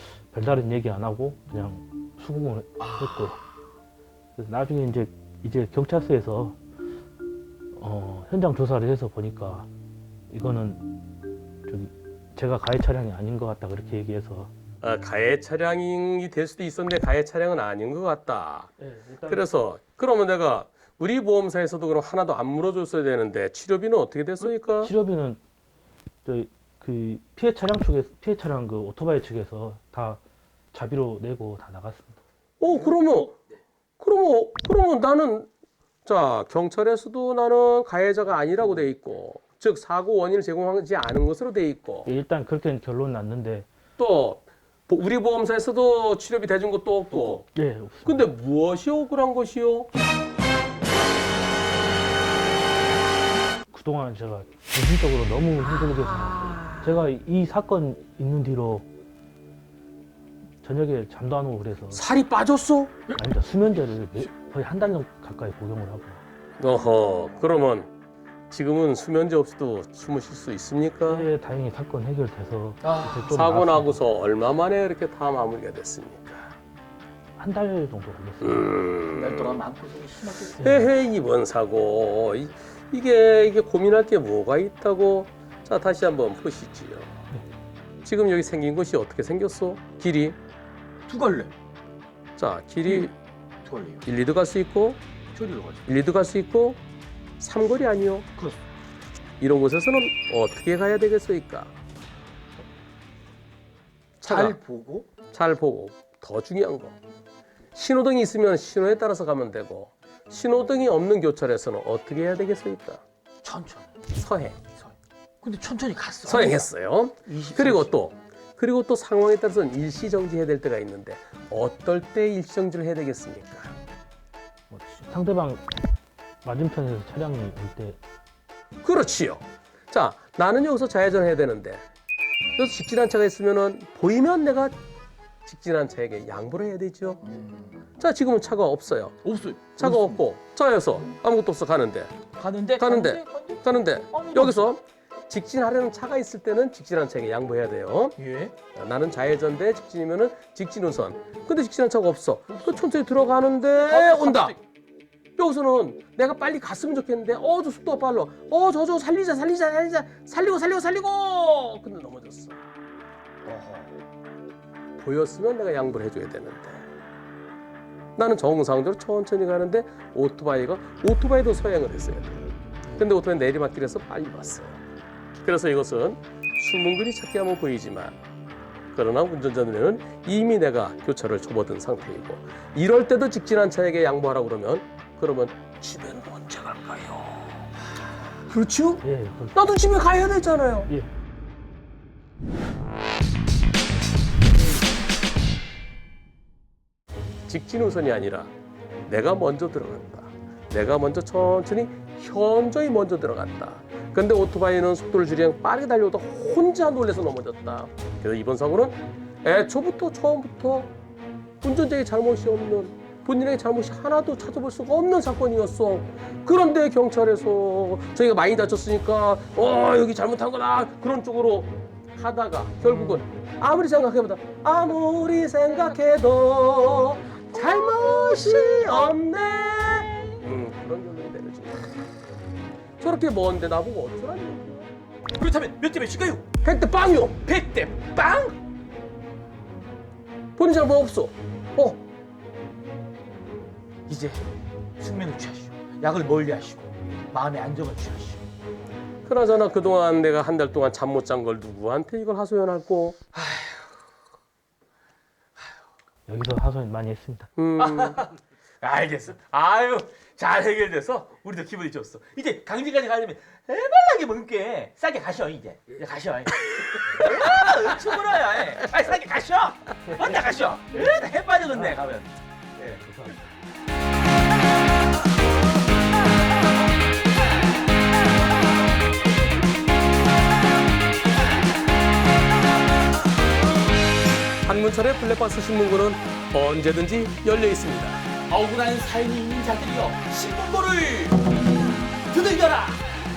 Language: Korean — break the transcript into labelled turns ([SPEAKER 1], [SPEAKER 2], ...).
[SPEAKER 1] 별다른 얘기 안 하고 그냥 수긍을 했고 그래서 나중에 이제 이제 경찰서에서 어, 현장 조사를 해서 보니까 이거는 저기 제가 가해 차량이 아닌 것 같다 그렇게 얘기해서
[SPEAKER 2] 아, 가해 차량이 될 수도 있었는데 가해 차량은 아닌 것 같다. 그래서 그러면 내가 우리 보험사에서도 그럼 하나도 안 물어줬어야 되는데 치료비는 어떻게 됐습니까?
[SPEAKER 1] 치료비는 저그 피해 차량 측에 피해 차량 그 오토바이 측에서 다 자비로 내고 다 나갔습니다.
[SPEAKER 2] 어 그러면 그러면 그러면 나는 자 경찰에서도 나는 가해자가 아니라고 돼 있고 즉 사고 원인을 제공하지 않은 것으로 돼 있고
[SPEAKER 1] 일단 그렇게 결론 났는데
[SPEAKER 2] 또 보- 우리 보험사에서도 치료비 대준 것도 없고
[SPEAKER 1] 예 없습니다.
[SPEAKER 2] 근데 무엇이 억울한 것이요?
[SPEAKER 1] 그동안 제가 정신적으로 너무 힘들게 살았어요. 제가 이 사건 있는 뒤로 저녁에 잠도 안 오고 그래서
[SPEAKER 2] 살이 빠졌어?
[SPEAKER 1] 아니다 수면제를 매- 거의 한 달 가까이 복용을 하고
[SPEAKER 2] 어허 그러면 지금은 수면제 없이도 숨으실 수 있습니까?
[SPEAKER 1] 예, 다행히 사건 해결돼서
[SPEAKER 3] 아,
[SPEAKER 1] 이제 좀
[SPEAKER 2] 사고. 나고서 얼마 만에 이렇게 다 마무리가 됐습니까?
[SPEAKER 1] 한달 정도 걸렸어요.
[SPEAKER 2] 음.
[SPEAKER 3] 날 동안 마음고생이 심하겠어요.
[SPEAKER 2] 헤헤 이번 사고 이, 이게 이게 고민할 게 뭐가 있다고 자 다시 한번 보시지요. 지금 여기 생긴 것이 어떻게 생겼어? 길이
[SPEAKER 3] 두 갈래.
[SPEAKER 2] 자 길이
[SPEAKER 3] 두 갈래요.
[SPEAKER 2] 1, 2도 갈 수 있고
[SPEAKER 3] 저리로 가죠.
[SPEAKER 2] 1, 2도 갈 수 있고 삼거리 아니요.
[SPEAKER 3] 그렇습니다.
[SPEAKER 2] 이런 곳에서는 어떻게 가야 되겠습니까? 차가
[SPEAKER 3] 잘 보고
[SPEAKER 2] 잘 보고 더 중요한 거 신호등이 있으면 신호에 따라서 가면 되고 신호등이 없는 교차로에서는 어떻게 해야 되겠습니까?
[SPEAKER 3] 천천히.
[SPEAKER 2] 서행
[SPEAKER 3] 서. 근데 천천히 갔어.
[SPEAKER 2] 서행했어요.
[SPEAKER 3] 20,
[SPEAKER 2] 그리고 또 그리고 또 상황에 따라서는 일시 정지해야 될 때가 있는데 어떨 때 일시 정지를 해야 되겠습니까?
[SPEAKER 1] 뭐 상대방 맞은편에서 차량이 올 때
[SPEAKER 2] 그렇지요. 자 나는 여기서 좌회전해야 되는데 그래서 직진한 차가 있으면은 보이면 내가 직진한 차에게 양보를 해야 되죠. 자 지금은 차가 없어요.
[SPEAKER 3] 없어요.
[SPEAKER 2] 차가 없고 차에서 아무것도 없어 가는데
[SPEAKER 3] 가는데
[SPEAKER 2] 가는데.
[SPEAKER 3] 가는데?
[SPEAKER 2] 가는데
[SPEAKER 3] 아무도
[SPEAKER 2] 여기서 직진하려는 차가 있을 때는 직진한 차에게 양보해야 돼요.
[SPEAKER 3] 예.
[SPEAKER 2] 나는 좌회전대 직진이면은 직진 우선. 근데 직진한 차가 없어. 그 천천히 들어가는데
[SPEAKER 3] 어,
[SPEAKER 2] 온다.
[SPEAKER 3] 갑자기.
[SPEAKER 2] 여기서는 내가 빨리 갔으면 좋겠는데 어 저 속도가 빨라. 어 저 저 살리자 살리자 살리자 살리고 살리고 살리고. 근데 넘어졌어. 보였으면 내가 양보를 해줘야 되는데. 나는 정상적으로 천천히 가는데 오토바이가 오토바이도 서행을 했어야 돼. 근데 오토바이 내리막길에서 빨리 왔어요. 그래서 이것은 숨은그리 찾기 하면 보이지만 그러나 운전자 눈에는 이미 내가 교차를 접어든 상태이고 이럴 때도 직진한 차에게 양보하라고 그러면 그러면 집에는 언제 갈까요? 그렇죠?
[SPEAKER 1] 예, 그렇-
[SPEAKER 2] 나도 집에 가야 되잖아요.
[SPEAKER 1] 예.
[SPEAKER 2] 직진 우선이 아니라 내가 먼저 들어간다. 내가 먼저 천천히 현저히 먼저 들어갔다. 근데 오토바이는 속도를 줄이면 빠르게 달려오다 혼자 놀래서 넘어졌다. 그래서 이번 사고는 애초부터 처음부터 운전자의 잘못이 없는 본인의 잘못이 하나도 찾아볼 수가 없는 사건이었어. 그런데 경찰에서 저희가 많이 다쳤으니까 어 여기 잘못한 거다 그런 쪽으로 하다가 결국은 아무리 생각해보다 아무리 생각해도 잘못이 없네. 음 그런 결론이 내려진 거야. 저렇게 먼데 나보고 어쩌라는 거야?
[SPEAKER 3] 그렇다면 몇대 몇일까요?
[SPEAKER 2] 백대 빵이요.
[SPEAKER 3] 100대 빵?
[SPEAKER 2] 본인 잘못 없어. 어
[SPEAKER 3] 이제 숙면을 취하시오. 약을 멀리 하시고 마음의 안정을 취하시오.
[SPEAKER 2] 그나저나 그동안 내가 한 달 동안 잠 못 잔 걸 누구한테 이걸 하소연할고?
[SPEAKER 1] 여기서 하소연 많이 했습니다.
[SPEAKER 2] 음,
[SPEAKER 3] 알겠어. 아유 잘 해결돼서 우리도 기분이 좋았어. 이제 강진까지 가려면 해발나게 먹게 싸게 가셔 이제. 이제 가셔. 아, 충분해요. 예. 아이 싸게 가셔. 혼자 가셔. 예, 해 빠지겠네 가면. 예.
[SPEAKER 2] 한문철의 블랙박스 신문고는 언제든지 열려 있습니다.
[SPEAKER 3] 억울한 사연이 있는 자들이여 신문고를 두들겨라.